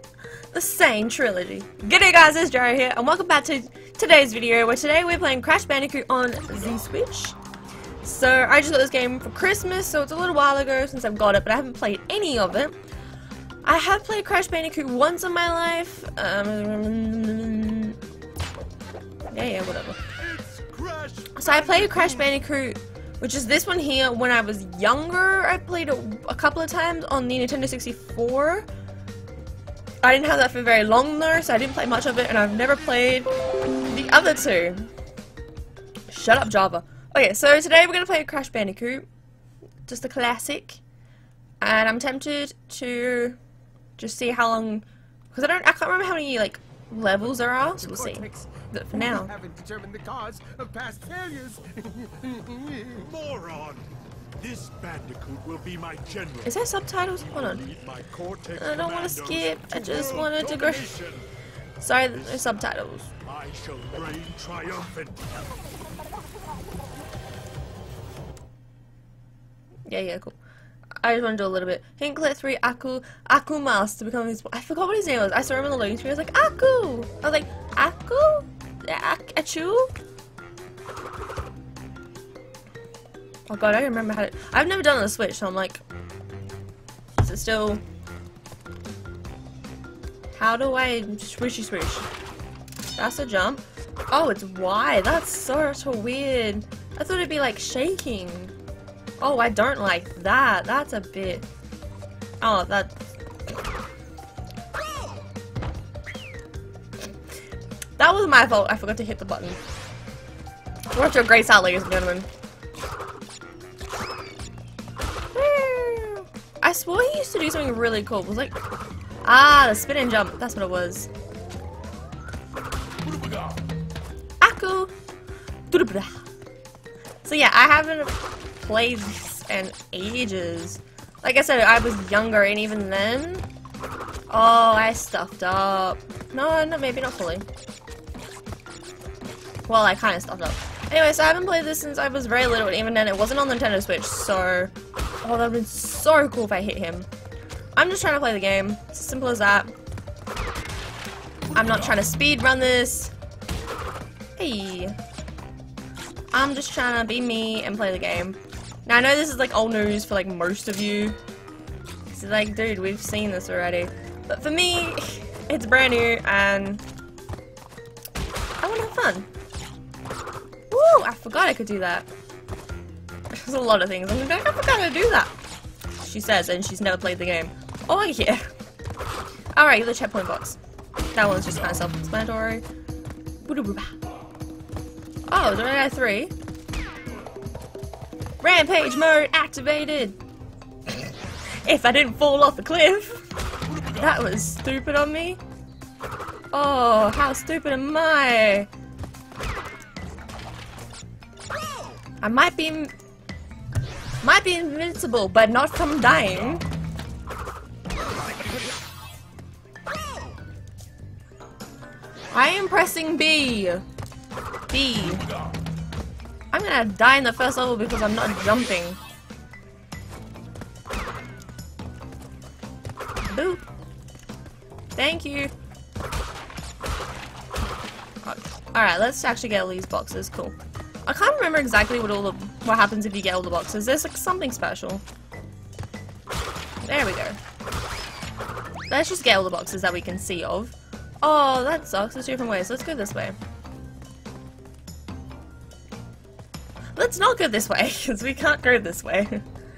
the same Trilogy. G'day guys, it's Jara here, and welcome back to today's video, where today we're playing Crash Bandicoot on Z-Switch. So, I just got this game for Christmas, so it's a little while ago since I've got it, but I haven't played any of it. I have played Crash Bandicoot once in my life. Um, yeah, yeah, whatever. So I played Crash Bandicoot which is this one here. When I was younger, I played it a couple of times on the Nintendo 64. I didn't have that for very long though, so I didn't play much of it, and I've never played the other two. Shut up, Java. Okay, so today we're gonna play Crash Bandicoot, just a classic, and I'm tempted to just see how long, because I don't, I can't remember how many like levels are, so we'll see. But for now. haven't determined the cause of past failures. Moron! This bandicoot will be my general. Is there subtitles? Hold on. I don't want to skip. I just wanted to go. Sorry, there's subtitles. I shall reign triumphant. Yeah, yeah, cool. I just want to do a little bit. Hinklet 3 Aku Aku Mouse to become his I forgot what his name was. I saw him in the loading screen. I was like, Aku! I was like, Aku? Achu? Oh god, I remember how to- I've never done it on the Switch, so I'm like... Is it still... How do I swishy swish? That's a jump. Oh, it's Y. That's so, so weird. I thought it'd be like shaking. Oh, I don't like that. That's a bit... Oh, that... That was my fault. I forgot to hit the button. To a great start, ladies and gentlemen. I swore he used to do something really cool. It was like... Ah, the spin and jump. That's what it was. Aku! So yeah, I haven't played this in ages. Like I said, I was younger, and even then... Oh, I stuffed up. No, no, maybe not fully. Well, I kind of stuffed up. Anyway, so I haven't played this since I was very little, and even then it wasn't on Nintendo Switch, so... Oh, that would have been so cool if I hit him. I'm just trying to play the game. It's as simple as that. I'm not trying to speed run this. Hey. I'm just trying to be me and play the game. Now, I know this is like old news for like most of you. It's like, dude, we've seen this already. But for me, it's brand new and I want to have fun. Woo! I forgot I could do that. There's a lot of things. I'm like, I forgot to do that. She says, and she's never played the game. Oh yeah. Alright, the checkpoint box. That one's just kind of self-explanatory. Oh, there are three. Rampage mode activated! if I didn't fall off a cliff! That was stupid on me. Oh, how stupid am I? I might be... Might be invincible, but not from dying. I am pressing B. B. I'm gonna die in the first level because I'm not jumping. Boop. Thank you. Alright, let's actually get all these boxes. Cool. I can't remember exactly what all the what happens if you get all the boxes. There's like something special. There we go. Let's just get all the boxes that we can see of. Oh, that sucks. There's different ways. Let's go this way. Let's not go this way, because we can't go this way.